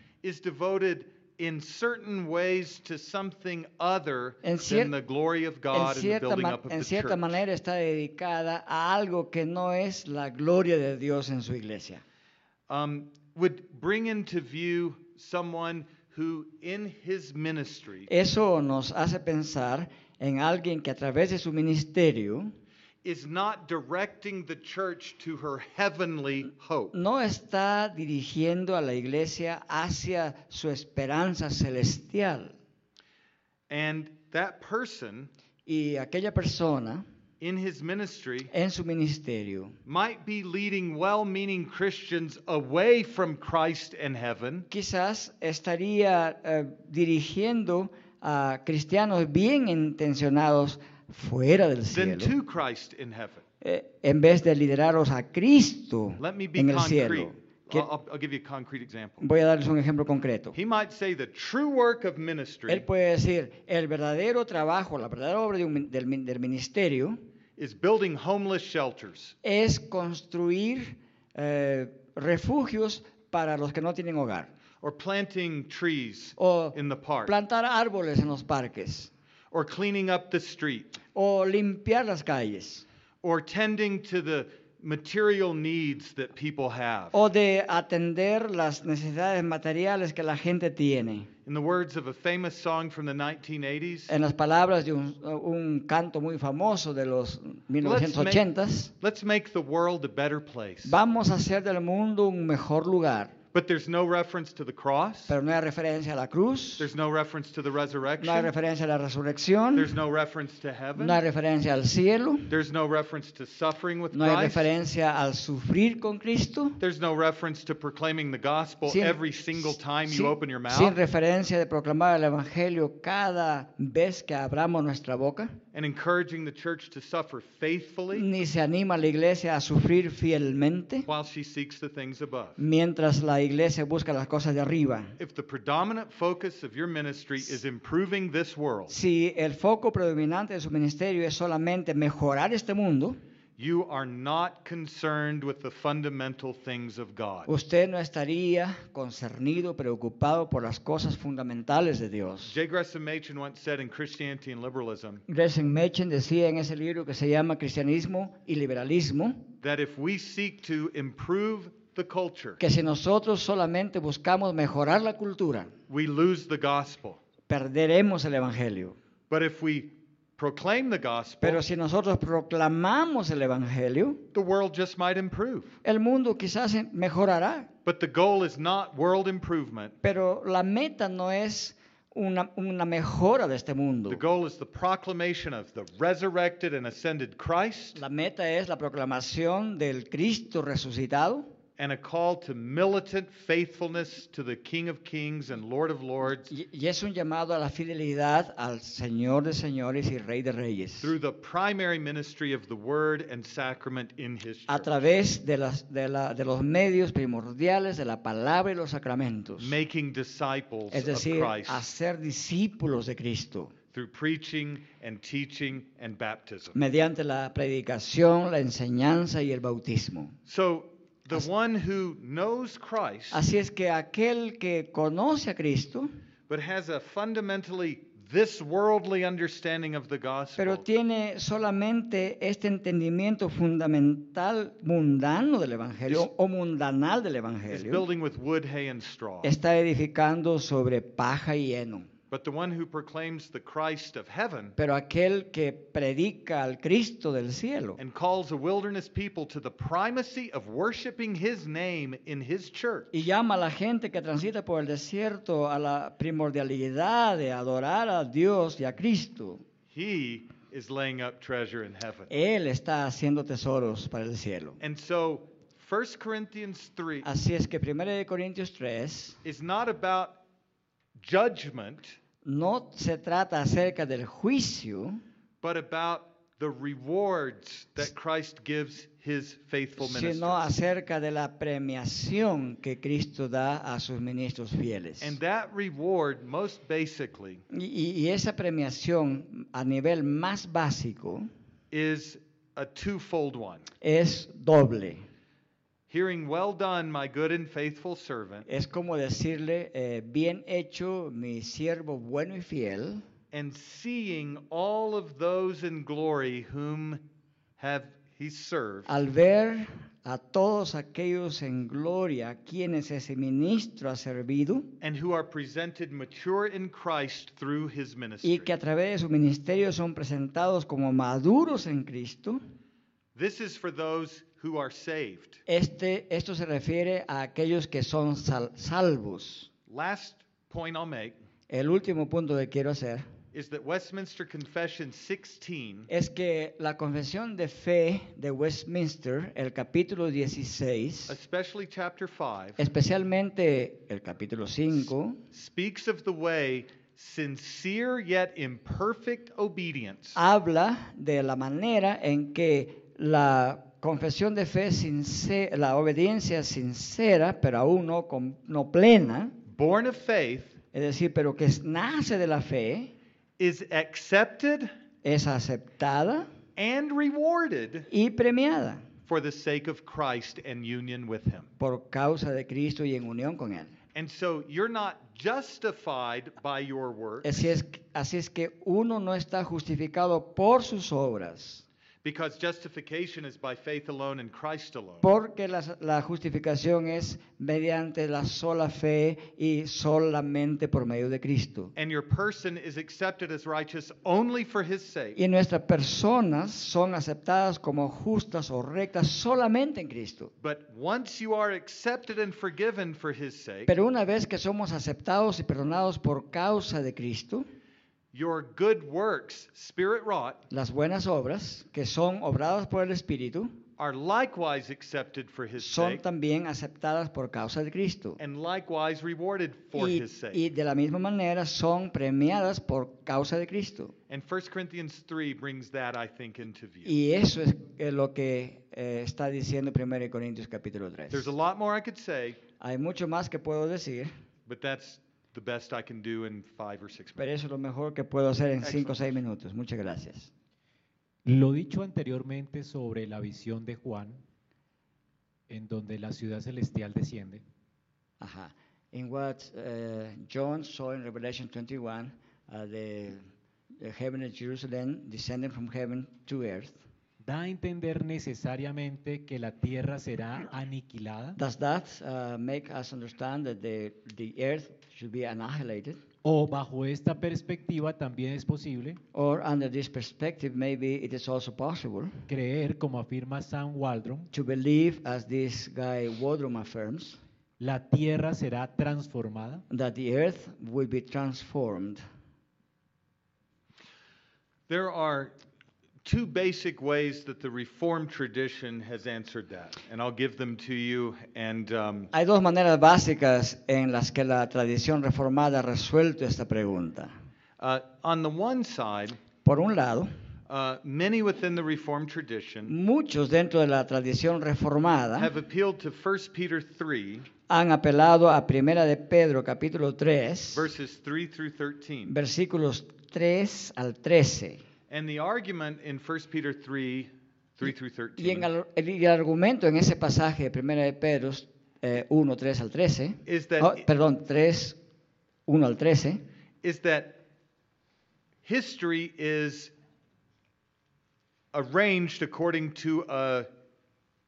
is devoted in certain ways to something other En cier- than the glory of God and en the cierta, building ma- up of en the cierta church. manera está dedicada a algo que no es la gloria de Dios en su iglesia. Um, would bring into view someone who, in his ministry, Eso nos hace pensar en alguien que a través de su ministerio is not directing the church to her heavenly hope. no está dirigiendo a la iglesia hacia su esperanza celestial. And that person Y aquella persona in his ministry en su ministerio might be leading well meaning Christians away from Christ and heaven quizás estaría eh, dirigiendo a cristianos bien intencionados fuera del than cielo to Christ in heaven. eh, en vez de liderarlos a Cristo Let me be en el concrete. cielo. Que- I'll, I'll- I'll give you a concrete example. voy a darles un ejemplo concreto. He might say the true work of Él ministry puede decir, el verdadero trabajo, la verdadera obra de un min- del, min- del ministerio is building homeless shelters, es construir eh, refugios para los que no tienen hogar or planting trees o in the park, plantar árboles en los parques or cleaning up the street, o limpiar las calles or tending to the material needs that people have. o de atender las necesidades materiales que la gente tiene. In the words of a famous song from the 1980s, En las palabras de un, un canto muy famoso de los let's make- 1980s, let's make the world a better place. vamos a hacer del mundo un mejor lugar But there's no reference to the cross. Pero no hay referencia a la cruz, There's no reference to the no hay resurrection. referencia a la resurrección, There's no reference to heaven. no hay referencia al cielo, There's no reference to suffering with no hay Christ. referencia al sufrir con Cristo. There's no reference to proclaiming the gospel every single time sin- you open your sin mouth referencia de proclamar el Evangelio cada vez que abramos nuestra boca, and encouraging the church to suffer faithfully ni se anima a la iglesia a sufrir fielmente while she seeks the things above. mientras la iglesia busca las cosas de arriba. If the predominant focus of your ministry is improving this world, Si el foco predominante de su ministerio es solamente mejorar este mundo, you are not concerned with the fundamental things of God. usted no estaría concernido, preocupado por las cosas fundamentales de Dios. J. Gresham Machen once said in Christianity and Liberalism Gresham Machen decía en ese libro que se llama Cristianismo y Liberalismo, that if we seek to improve the culture, que si nosotros solamente buscamos mejorar la cultura, we lose the gospel. perderemos el Evangelio. But if we proclaim the gospel, Pero si nosotros proclamamos el Evangelio, the world just might improve. el mundo quizás se- mejorará, But the goal is not world improvement. pero la meta no es una, una mejora de este mundo. The goal is the proclamation of the resurrected and ascended Christ La meta es la proclamación del Cristo resucitado and a call to militant faithfulness to the King of Kings and Lord of Lords y, y es un llamado a la fidelidad al Señor de señores y Rey de reyes through the primary ministry of the word and sacrament in his a church, través de, las- de la- de los medios primordiales de la palabra y los sacramentos. making disciples Es of decir, Christ hacer discípulos de Cristo through preaching and teaching and baptism. mediante la predicación, la enseñanza y el bautismo. So the As- one who knows Christ Así es que aquel que conoce a Cristo, but has a fundamentally this worldly understanding of the gospel pero tiene solamente este entendimiento fundamental mundano del Es- Evangelio o mundanal del is Evangelio, building with wood, hay, and straw. está edificando sobre paja y heno. But the one who proclaims the Christ of heaven Pero aquel que predica al Cristo del cielo and calls a wilderness people to the primacy of worshiping his name in his church y llama a la gente que transita por el desierto a la primordialidad de adorar a Dios y a Cristo, he is laying up treasure in heaven. Él está haciendo tesoros para el cielo. And so 1 Corinthians 3 Así es que 1 Corintios 3 is not about judgment, no se trata acerca del juicio, but about the rewards that Christ gives his faithful ministers. sino acerca de la premiación que Cristo da a sus ministros fieles. And that reward, most basically, Y, y- y esa premiación a nivel más básico is a twofold one. es doble. Hearing, Well done, my good and faithful servant, Es como decirle, eh, bien hecho, mi siervo bueno y fiel, and seeing all of those in glory whom have he served. al ver a todos aquellos en gloria a quienes ese ministro ha servido And who are presented mature in Christ through his y ministry. que a través de su ministerio son presentados como maduros en Cristo. This is for those who are saved. Este, esto se refiere a aquellos que son sal- salvos. Last point I'll make El último punto que quiero hacer is that Westminster Confession 16 es que la confesión de fe de Westminster, el capítulo 16, especially chapter 5, especialmente el capítulo 5, speaks of the way sincere yet imperfect obedience habla de la manera en que la confesión de fe, sincer- la obediencia sincera, pero aún no, com- no plena, born of faith es decir, pero que es- nace de la fe, is accepted es aceptada and rewarded y premiada for the sake of Christ and union with him. por causa de Cristo y en unión con Él. And so you're not justified by your works Así es, así es que uno no está justificado por sus obras, Because justification is by faith alone and Christ alone. Porque la, la justificación es mediante la sola fe y solamente por medio de Cristo. And your person is accepted as righteous only for his sake. Y nuestras personas son aceptadas como justas o rectas solamente en Cristo. But once you are accepted and forgiven for his sake, Pero una vez que somos aceptados y perdonados por causa de Cristo, your good works, spirit wrought, las buenas obras que son obradas por el Espíritu are likewise accepted for his son sake también aceptadas por causa de Cristo. and likewise rewarded for Y, his y sake. de la misma manera son premiadas por causa de Cristo. And 1 Corinthians 3 brings that, I think, into view. Y eso es eh, lo que eh, está diciendo 1 Corintios capítulo 3. There's a lot more I could say, Hay mucho más que puedo decir, but that's the best I can do in five or six pero minutes. eso es lo mejor que puedo hacer en 5 o Excellent. 6 minutos. Muchas gracias. Lo dicho anteriormente sobre la visión de Juan, en donde la ciudad celestial desciende, Ajá. In what uh, John saw in Revelation 21, uh, the, the heaven of Jerusalem descending from heaven to earth, da a entender necesariamente que la tierra será aniquilada does that uh, make us understand that the, the earth should be annihilated? o bajo esta perspectiva también es posible Or under this perspective, maybe it is also possible creer, como afirma San Waldron, to believe, as this guy Wodrum affirms, la tierra será transformada that the earth will be transformed. There are two basic ways that the Reformed tradition has answered that, and I'll give them to you. And um, Hay dos maneras básicas en las que la tradición reformada ha resuelto esta pregunta. uh, on the one side, Por un lado, uh, many within the Reformed tradition muchos dentro de la tradición reformada have appealed to 1 Peter 3, han apelado a Primera de Pedro capítulo 3, verses 3 through 13. versículos 3 al 13. And the argument in 1 Peter 3, 3 through Y en 13 al- el, y el argumento en ese pasaje de Primera de Pedro eh, 1, 3 al 13, Is that- oh, perdón, 3, 1 al 13, is that history is arranged according to uh,